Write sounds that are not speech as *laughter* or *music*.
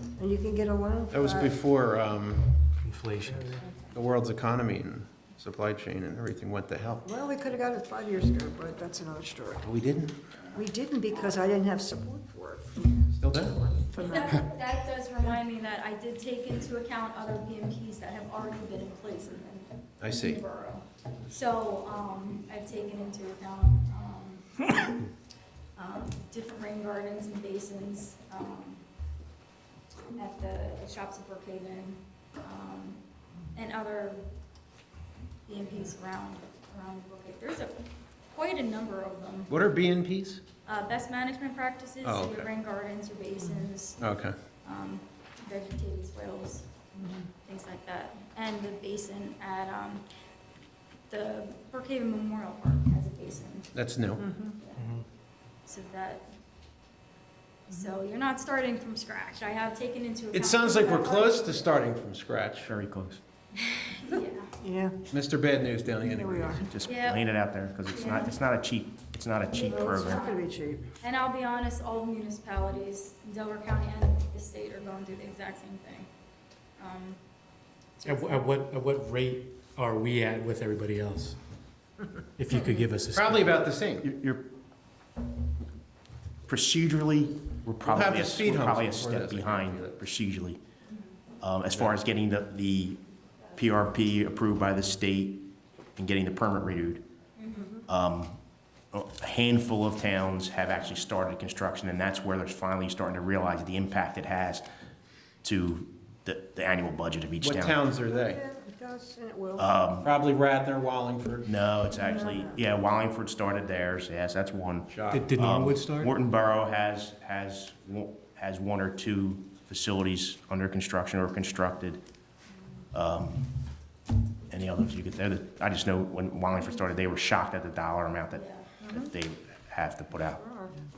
And you can get a loan. for That was before um, Inflation. the world's economy and supply chain and everything went to hell. Well, we could have got it five years ago, but that's another story. But We didn't, We didn't because I didn't have support for it still don't. from that. *laughs* that, that does remind me that I did take into account other BMPs that have already been in place in the- I see. in the borough. So, um, I've taken into account, um, um, different rain gardens and basins, um, at the shops at Brookhaven, um, and other BMPs around, around Brookhaven. There's a, quite a number of them. What are BNP's? Uh, best management practices, Oh, your okay. rain gardens, your basins, Okay. um, vegetated swales, things like that. And the basin at, um, the Brookhaven Memorial Park has a basin, That's new. Mm-hmm. so that, so you're not starting from scratch. I have taken into account. It sounds like we're close to starting from scratch. Very close. *laughs* Yeah, Yeah, Mr. Bad News down the here we integrated. are. Just Yeah. laying it out there because it's not, Yeah. it's not a cheap, it's not a cheap Well, It's program. not gonna be cheap. and I'll be honest, all municipalities, Delaware County and the state are going through the exact same thing. Um, so At wh- at what, at what rate are we at with everybody else? If you could give us a. Probably about the same. You're- You're, procedurally, we're have probably, the a- speed we're humps probably a before step this, I can behind do that. procedurally. Um, as far as getting the, the PRP approved by the state and getting the permit renewed. Um, a handful of towns have actually started construction, and that's where they're finally starting to realize the impact it has to the, the annual budget of each What town. towns are Yeah, they? it does, and it will. Um, Probably Radnor, Wallingford, no, it's actually, yeah, Wallingford started theirs, yes, that's one. Shop. Did did Norwood start? Um, Morton Borough has, has, one- has one or two facilities under construction or constructed. Um, Any others you could, they're the- I just know when Wallingford started, they were shocked at the dollar amount that, Yeah. that they have to put out. Sure.